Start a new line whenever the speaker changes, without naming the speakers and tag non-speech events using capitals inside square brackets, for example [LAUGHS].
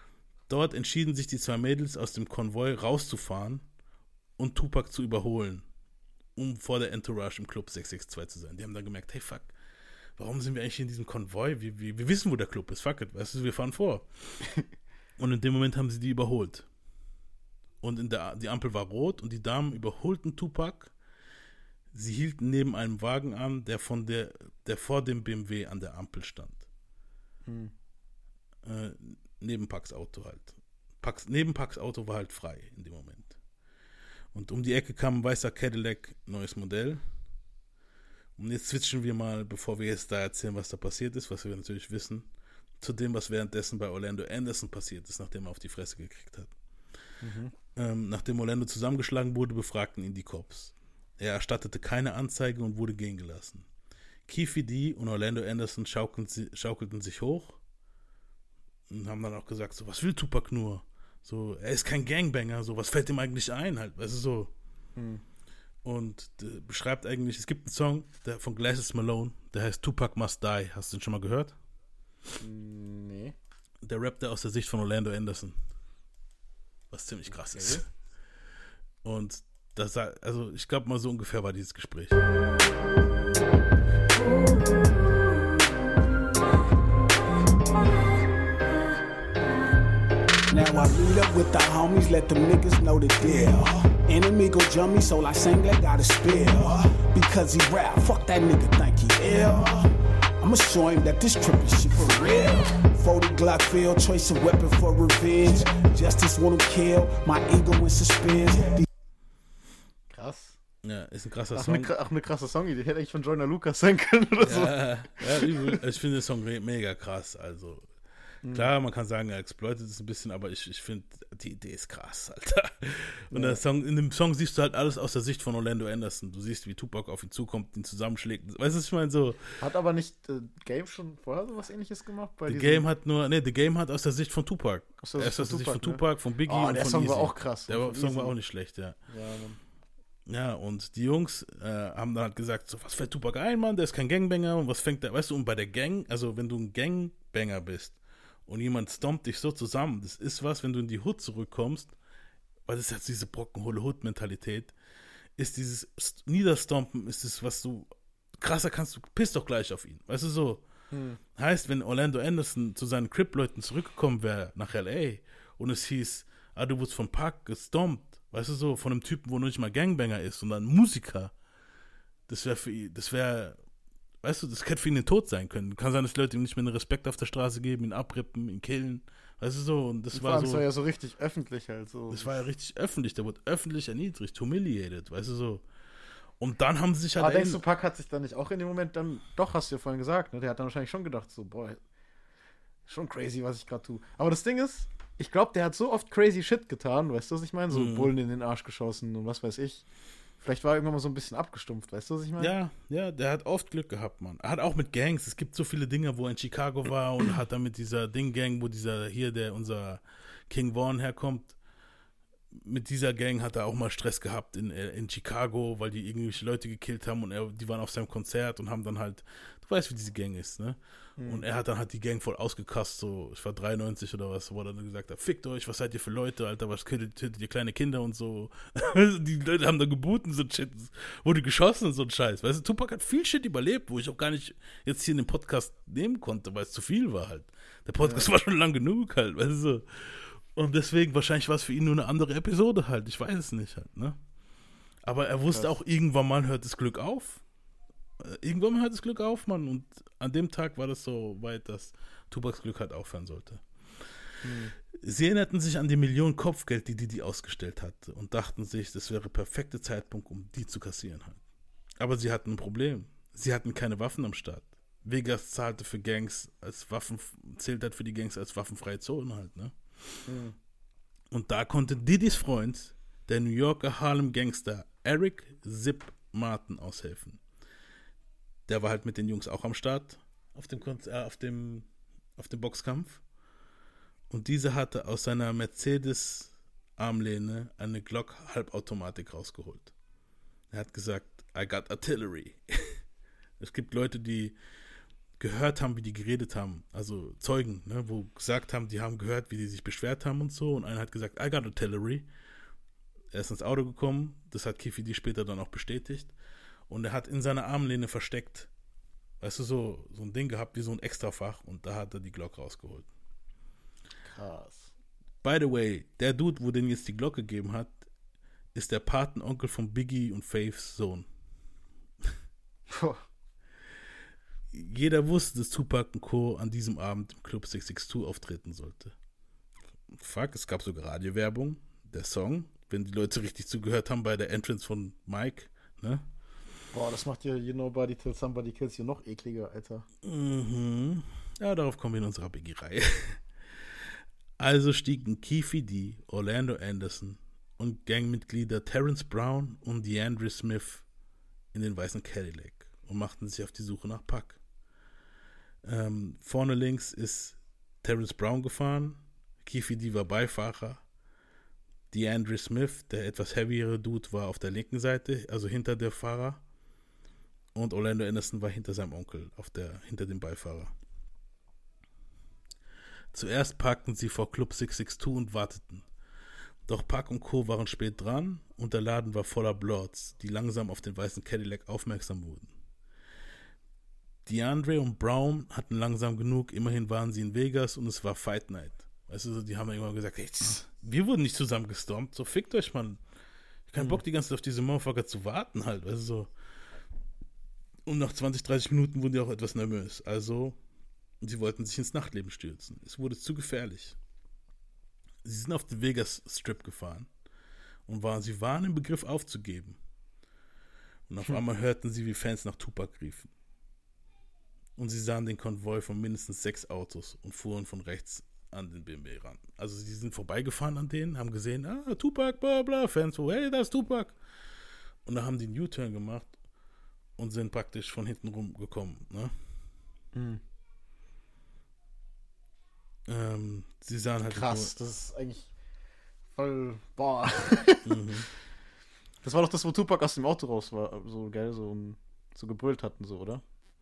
Dort entschieden sich die zwei Mädels aus dem Konvoi rauszufahren und Tupac zu überholen, um vor der Entourage im Club 662 zu sein. Die haben dann gemerkt, hey fuck, warum sind wir eigentlich in diesem Konvoi? Wir, wir, wir wissen, wo der Club ist, fuck it, weißt du, wir fahren vor. [LAUGHS] und in dem Moment haben sie die überholt. Und in der, die Ampel war rot und die Damen überholten Tupac. Sie hielten neben einem Wagen an, der, von der, der vor dem BMW an der Ampel stand.
Hm.
Äh, neben Pax Auto halt. Pax, neben Pax Auto war halt frei in dem Moment. Und um die Ecke kam ein weißer Cadillac, neues Modell. Und jetzt switchen wir mal, bevor wir jetzt da erzählen, was da passiert ist, was wir natürlich wissen, zu dem, was währenddessen bei Orlando Anderson passiert ist, nachdem er auf die Fresse gekriegt hat.
Mhm.
Ähm, nachdem Orlando zusammengeschlagen wurde, befragten ihn die Cops. Er erstattete keine Anzeige und wurde gehen gelassen. Keefe D und Orlando Anderson schaukelten, schaukelten sich hoch und haben dann auch gesagt, so, was will Tupac nur? So, er ist kein Gangbanger, so, was fällt ihm eigentlich ein halt, weißt du, so.
Hm.
Und äh, beschreibt eigentlich, es gibt einen Song der, von Glasses Malone, der heißt Tupac Must Die. Hast du den schon mal gehört?
Nee.
Der rappt aus der Sicht von Orlando Anderson. Was ziemlich krass ist. Und das, also ich glaube mal so ungefähr war dieses Gespräch.
I meet up with the homies, let them niggas know the deal. Enemy go jump me, so I sing like got a spill. Because he rap, fuck that nigga think he ill. I'ma show him that this trip is shit for real. 40 Glock field, choice of weapon for revenge. Justice want him killed, my ego in suspense. The
Krass.
Ja, ist ein krasser
Ach,
Song.
eine, kra- ach, eine krasse Song-Idee. Hätte eigentlich von Joyner Lucas sein können oder so.
Ja, ja, übel. Ich finde den Song me- mega krass. Also. Klar, man kann sagen, er exploitet es ein bisschen, aber ich, ich finde, die Idee ist krass, [LAUGHS] Alter. Und der Song, in dem Song siehst du halt alles aus der Sicht von Orlando Anderson. Du siehst, wie Tupac auf ihn zukommt, ihn zusammenschlägt. Weißt du, was ich meine? So,
Hat aber nicht äh, Game schon vorher sowas ähnliches gemacht? Bei
The Game hat nur, nee, The Game hat aus der Sicht von Tupac.
Aus der
Er ist
Sicht
aus der
von
Sicht von
Tupac, ne?
von Biggie
Oh,
und
der
von
Song
Easy.
war auch krass.
Der Song
Easy.
war auch nicht schlecht, ja.
Ja, Mann.
Ja, und die Jungs äh, haben dann halt gesagt, so, was fällt Tupac ein, Mann, der ist kein Gangbanger und was fängt der, weißt du, und bei der Gang, also wenn du ein Gangbanger bist und jemand stompt dich so zusammen, das ist was, wenn du in die Hood zurückkommst, weil das ist jetzt diese Brocken-Holle-Hood-Mentalität, ist dieses St- Niederstompen, ist es, was du, krasser kannst du, piss doch gleich auf ihn, weißt du, so.
Hm.
Heißt, wenn Orlando Anderson zu seinen Crip-Leuten zurückgekommen wäre nach L.A. und es hieß, ah, du wurdest vom Park gestompt, weißt du so, von einem Typen, wo noch nicht mal Gangbanger ist, sondern Musiker, das wäre für ihn, das wäre, weißt du, das hätte für ihn den Tod sein können. Kann sein, dass Leute ihm nicht mehr einen Respekt auf der Straße geben, ihn abrippen, ihn killen, weißt du so, und das
Und
war so.
war ja so richtig öffentlich halt so.
Das war ja richtig öffentlich, der wurde öffentlich erniedrigt, humiliated, weißt du so. Und dann haben sie sich halt
Aber denkst du, Pack hat sich dann nicht auch in dem Moment dann, doch, hast du ja vorhin gesagt, ne? Der hat dann wahrscheinlich schon gedacht, so, boah, schon crazy, was ich gerade tue. Aber das Ding ist, ich glaube, der hat so oft crazy Shit getan, weißt du, was ich meine? So
Mhm.
Bullen in den Arsch geschossen und was weiß ich. Vielleicht war er irgendwann mal so ein bisschen abgestumpft, weißt du, was ich meine?
Ja, ja, der hat oft Glück gehabt, Mann. Er hat auch mit Gangs, es gibt so viele Dinge, wo er in Chicago war und hat dann mit dieser Ding-Gang, wo dieser hier, der unser King Vaughn herkommt, mit dieser Gang hat er auch mal Stress gehabt in, in Chicago, weil die irgendwelche Leute gekillt haben und er, die waren auf seinem Konzert und haben dann halt, du weißt, wie diese Gang ist, ne?
Mhm.
Und er hat dann halt die Gang voll ausgekasst, so, ich war 93 oder was, wo er dann gesagt hat, fickt euch, was seid ihr für Leute, Alter, was tötet, tötet ihr kleine Kinder und so. [LAUGHS] die Leute haben da geboten, so ein Shit, wurde geschossen und so ein Scheiß. Weißt du, Tupac hat viel Shit überlebt, wo ich auch gar nicht jetzt hier in den Podcast nehmen konnte, weil es zu viel war halt. Der Podcast
Ja.
war schon lang genug halt, weißt du. Und deswegen, wahrscheinlich war es für ihn nur eine andere Episode halt, ich weiß es nicht halt, ne? Aber er wusste
Krass.
auch, irgendwann mal hört das Glück auf. Äh, Irgendwann hört das Glück auf, Mann. Und an dem Tag war das so weit, dass Tupacs Glück halt aufhören sollte. Sie erinnerten sich an die Million Kopfgeld, die Didi ausgestellt hatte und dachten sich, das wäre perfekte Zeitpunkt, um die zu kassieren halt. Aber sie hatten ein Problem. Sie hatten keine Waffen am Start. Vegas zahlte für Gangs als Waffen, zählt halt für die Gangs als waffenfreie Zone halt, ne?
Mhm.
Und da konnte Didis Freund, der New Yorker Harlem Gangster Eric Zip Martin, aushelfen. Der war halt mit den Jungs auch am Start auf dem, Konz- äh, auf dem, auf dem Boxkampf. Und dieser hatte aus seiner Mercedes-Armlehne eine Glock-Halbautomatik rausgeholt. Er hat gesagt, I got artillery. [LAUGHS] es gibt Leute, die gehört haben, wie die geredet haben, also Zeugen, ne, wo gesagt haben, die haben gehört, wie die sich beschwert haben und so. Und einer hat gesagt, I got artillery. Er ist ins Auto gekommen, das hat Kifi die später dann auch bestätigt. Und er hat in seiner Armlehne versteckt, weißt du, so, so ein Ding gehabt wie so ein Extrafach und da hat er die Glock rausgeholt.
Krass.
By the way, der Dude, wo den jetzt die Glock gegeben hat, ist der Patenonkel von Biggie und Faiths Sohn. Jeder wusste, dass Tupac und Co. an diesem Abend im Club 662 auftreten sollte. Fuck, es gab sogar Radiowerbung. Der Song, wenn die Leute richtig zugehört haben bei der Entrance von Mike, ne?
Boah, das macht ja You Nobody Till Somebody Kills You noch ekliger, Alter.
Mhm. Ja, darauf kommen wir in unserer Biggie-Reihe. [LAUGHS] Also stiegen Keefe D, Orlando Anderson und Gangmitglieder Terrence Brown und DeAndre Smith in den weißen Cadillac und machten sich auf die Suche nach Puck. Ähm, vorne links ist Terrence Brown gefahren, Keefe D war Beifahrer, DeAndre Smith, der etwas heavyere Dude, war auf der linken Seite, also hinter der Fahrer. Und Orlando Anderson war hinter seinem Onkel, auf der, hinter dem Beifahrer. Zuerst parkten sie vor Club 662 und warteten. Doch Park und Co. waren spät dran und der Laden war voller Bloods, die langsam auf den weißen Cadillac aufmerksam wurden. DeAndre und Brown hatten langsam genug, immerhin waren sie in Vegas und es war Fight Night. Weißt du, die haben irgendwann gesagt, hey, wir wurden nicht zusammen gestormt, so fickt euch, Mann. Ich hab keinen Bock, die ganze Zeit auf diese Motherfucker zu warten halt, weißt du, so. Und nach 20, 30 Minuten wurden die auch etwas nervös. Also, sie wollten sich ins Nachtleben stürzen. Es wurde zu gefährlich. Sie sind auf den Vegas Strip gefahren und waren, sie waren im Begriff aufzugeben. Und auf
Hm.
einmal hörten sie, wie Fans nach Tupac riefen. Und sie sahen den Konvoi von mindestens sechs Autos und fuhren von rechts an den BMW ran. Also sie sind vorbeigefahren an denen, haben gesehen, ah, Tupac, bla bla, Fans so, hey, da ist Tupac. Und da haben die einen U-Turn gemacht und sind praktisch von hinten rumgekommen. Ne?
Mhm.
Ähm, sie sahen halt
Krass,
nur-
das ist eigentlich voll. Boah.
Mhm. [LAUGHS]
Das war doch das, wo Tupac aus dem Auto raus war, so geil, so, so gebrüllt hatten, so, oder?